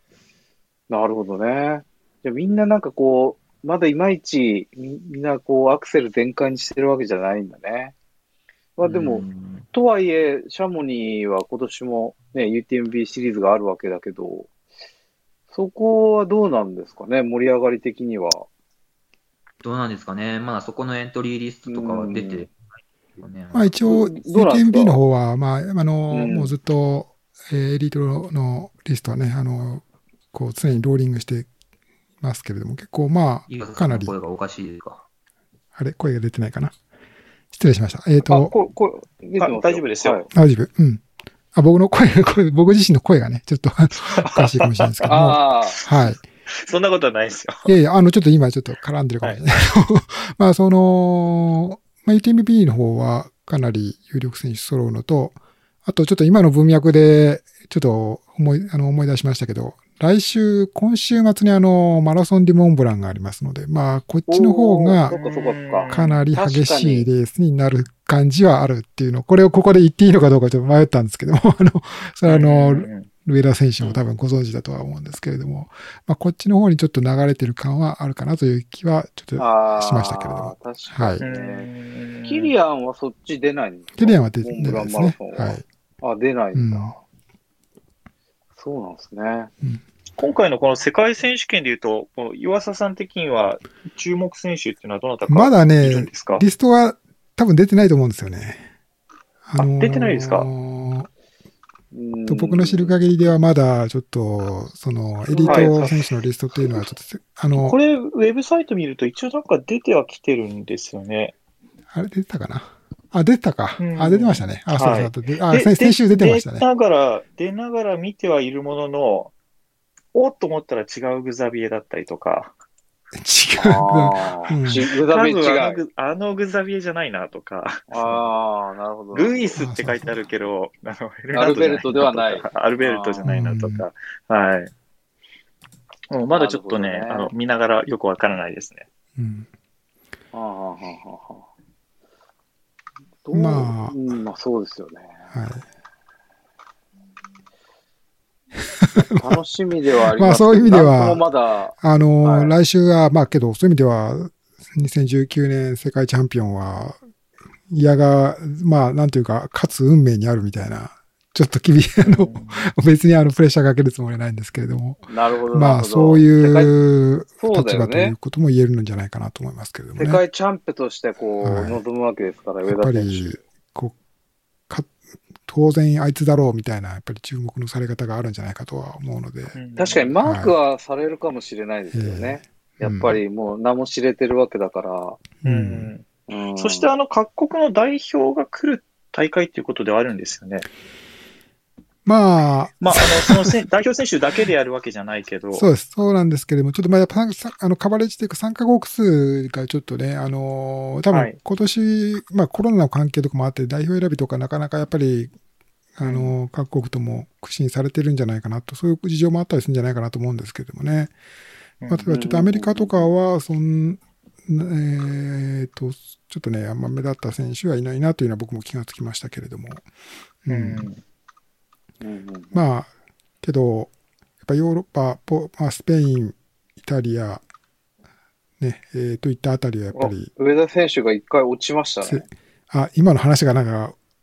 なるほどね。じゃあみんななんかこう、まだいまいちみみんなこうアクセル全開にしてるわけじゃないんだね。まあでうも、んとはいえ、シャモニーは今年もね、UTMB シリーズがあるわけだけど、そこはどうなんですかね、盛り上がり的には。どうなんですかね。まだそこのエントリーリストとかは出てね。まあ一応、UTMB の方は、まあ、あの、うんもうずっと、えーエリートのリストはね、あの、こう常にローリングしていますけれども、結構まあ、かなり、声がおかしいですか？あれ、声が出てないかな？失礼しました。えっ、あ、と、ここ大丈夫ですよはい大丈夫？うん。あ、僕の声、声僕自身の声がね、ちょっと おかしいかもしれないですけども、ああ、はい。そんなことはないですよ。いやいや、あの、ちょっと今ちょっと絡んでるかもしれない。まあ、その、まあ、UTMB の方はかなり有力選手揃うのと、あとちょっと今の文脈で、ちょっと思い、あの、思い出しましたけど、来週、今週末にあの、マラソンディモンブランがありますので、まあ、こっちの方がかなり激しいレースになる感じはあるっていうの、これをここで言っていいのかどうかちょっと迷ったんですけども、あの、それはあの、うん上田選手も多分ご存知だとは思うんですけれども、まあ、こっちの方にちょっと流れてる感はあるかなという気はちょっとしましたけれども。確かはいキリアンはそっち出ないんですか？キリアンは出てモンブランないですね。は。はい。あ、出ないんだ。うんそうなんですね。今回のこの世界選手権でいうと、この岩佐さん的には注目選手っていうのはどなたかまだいるんねで、すか？リストは多分出てないと思うんですよね。あ出てないですか？うんと僕の知る限りではまだちょっと、その、エリート選手のリストっていうのはちょっと、あのこ、れ、ウェブサイト見ると一応なんか出てはきてるんですよね。あれ出てたかな？あ、出てたかう。んあ、出てましたね。あ、そうはいそうであ、先週出てましたね出。ながら、出ながら見てはいるものの、おっと思ったら違うグザビエだったりとか、違う。ああ、うんちグ多ザビエ違分あのう。グあのグザビエじゃないなとか、ああ、なるほど。ルイスって書いてあるけど、あのアルベルトではないアルベルトじゃないなとか、はい。もうまだちょっとね、ねあの、見ながらよくわからないですね。うんはあはあはあはあまあうん、まあそうですよね。はい。楽しみではありますまあそういう意味ではまだ、あの、はい来週は、まあけど、そういう意味では、2019年世界チャンピオンは、嫌が、まあ、なんていうか、勝つ運命にあるみたいな、ちょっと厳しい、あの、別にあの、プレッシャーかけるつもりはないんですけれども、なるほど。まあ、そう世いう立場ということも言えるんじゃないかなと思いますけれども界世ね。界チャンプとしてこう、はい臨むわけですから、やっぱ上田選り手。、こう、か、当然あいつだろうみたいな、やっぱり注目のされ方があるんじゃないかとは思うので、確かにマークはされるかもしれないですよね。えやっぱりもう名も知れてるわけだから。ううんん。うん、そしてあの、各国の代表が来る大会っていうことではあるんですよね。まあ、まあ、あの、そのせ 代表選手だけでやるわけじゃないけど、そうです。そうなんですけれども、ちょっとまあやっぱさあのカバレッジというか参加国数がちょっとね、あのー多はい分今年、まあコロナの関係とかもあって代表選びとかなかなかやっぱり、あのー各国とも苦心されてるんじゃないかなと、そういう事情もあったりするんじゃないかなと思うんですけれどもね。うんまあ、例えばちょっとアメリカとかは、そん、えーと、ちょっとね、あんま目立った選手はいないなというのは僕も気がつきましたけれども。ううんん。うんうんまあ、けど、やっぱヨーロッパ、ポまあ、スペイン、イタリア、ね、えーといったあたりはやっぱり、上田選手が一回落ちましたせね。あ、今の話がなんか、